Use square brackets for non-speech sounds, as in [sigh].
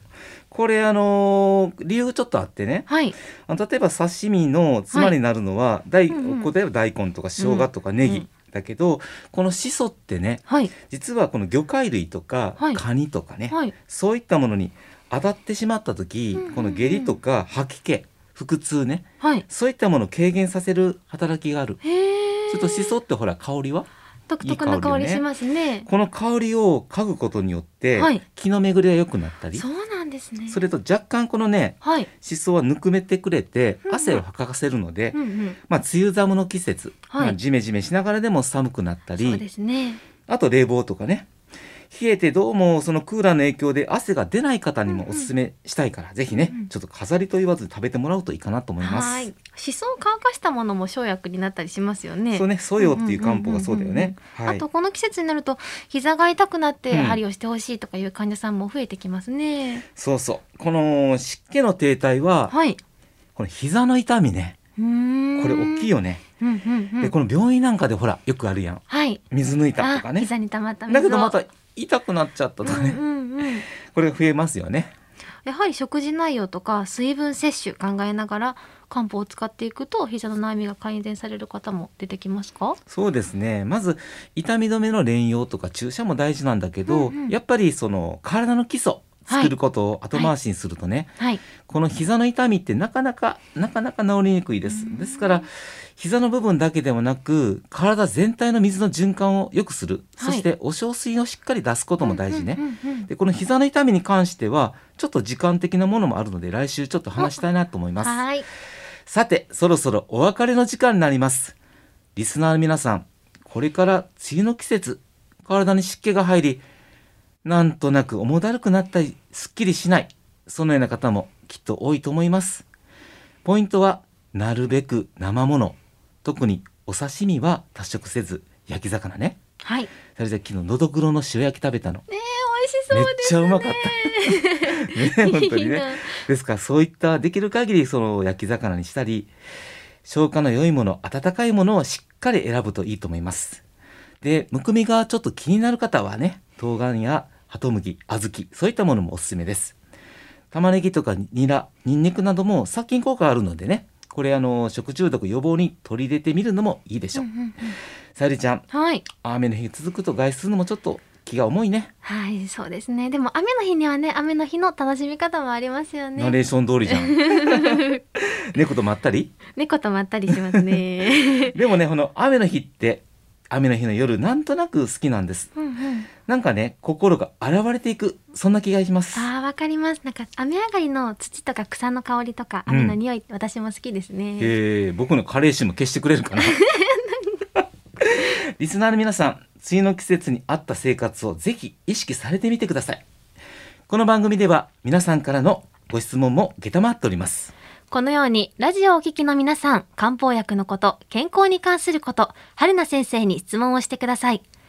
これあのー理由ちょっとあってねはい。あの例えば刺身のつまになるのは、大うんうん例えば大根とか生姜とかネギ、うんだけどこのシソってねはい実はこの魚介類とか、はいカニとかね、はい。そういったものに当たってしまった時、うんうんうんこの下痢とか吐き気腹痛ねはい。そういったものを軽減させる働きがある。へえ。ちょっとシソってほら香りは独特ないい香香りりよねしますね。この香りを嗅ぐことによって、はい気の巡りが良くなったりそうなんですね。それと若干このねはい。シソはぬくめてくれてうんうん汗をかかせるので、うんうん。まあ、梅雨寒の季節、はいまあ、ジメジメしながらでも寒くなったそうでりすね。あと冷房とかね冷えてどうもそのクーラーの影響で汗が出ない方にもおすすめしたいから、ぜひね、うんうんちょっと飾りと言わず食べてもらうといいかなと思います。はい。思想を乾かしたものも生薬になったりしますよね。そうね、そうよっていう漢方がそうだよね。はあいと。この季節になると膝が痛くなってうん針をしてほしいとかいう患者さんも増えてきますね。そうそう。この湿気の停滞は、はい。この膝の痛みね、うーんこれ大きい。よね。うんうんうんで、この病院なんかでほら、よくあるやん。はい。水抜いたあとかね。膝に溜まった水をだけどまた痛くなっちゃったとかね。うんうんうんこれが増えますよね。やはり食事内容とか水分摂取考えながら漢方を使っていくと膝の悩みが改善される方も出てきますかそうですねまず痛み止めの連用とか注射も大事なんだけど、うんうんやっぱりその体の基礎作ることを後回しにするとね、はい。この膝の痛みってなかなかなかなか治りにくいです。ですから膝の部分だけでもなく体全体の水の循環を良くする、はいそしてお小水をしっかり出すことも大事ね。うんうんうんでこの膝の痛みに関してはちょっと時間的なものもあるので来週ちょっと話したいなと思います。はい。さてそろそろお別れの時間になりますリスナーの皆さんこれから梅雨の季節体に湿気が入りなんとなく重だるくなったりすっきりしないそのような方もきっと多いと思いますポイントはなるべく生もの特にお刺身は多食せず焼き魚ねはい。それじゃ昨日のどぐろの塩焼き食べたのえー、美味しめそっうでちすゃね。うまかったね本当にいいねな [laughs] ですからそういったできる限りその焼き魚にしたり消化の良いもの温かいものをしっかり選ぶといいと思いますでむくみがちょっと気になる方はね冬瓜やハトムギ小豆そういったものもおすすめです玉ねぎとかニラニンニクなども殺菌効果があるのでねこれあの食中毒予防に取り入れてみるのもいいでしょう、うんうんうんさゆりちゃんはい。雨の日が続くと外出するのもちょっと気が重いねはい、そうですね。でも雨の日にはね、雨の日の楽しみ方もありますよナレね。ーション通りじゃん [laughs] 猫とまったり猫とまったりします [laughs] ね。でもねこの雨の日って雨の日の夜なんとなく好きなんですうんうん。なんかね心が洗われていくそんな気がしますああ、わかります。なんか雨上がりの土とか草の香りとかうん雨の匂い、私も好きですね。えー、僕の加齢臭も消してくれ [laughs] るかなリスナーの皆さん梅雨の季節に合った生活をぜひ意識されてみてくださいこの番組では皆さんからのご質問も下駄待っておりますこのようにラジオをお聞きの皆さん、漢方薬のこと、健康に関すること、春名先生に質問をしてください。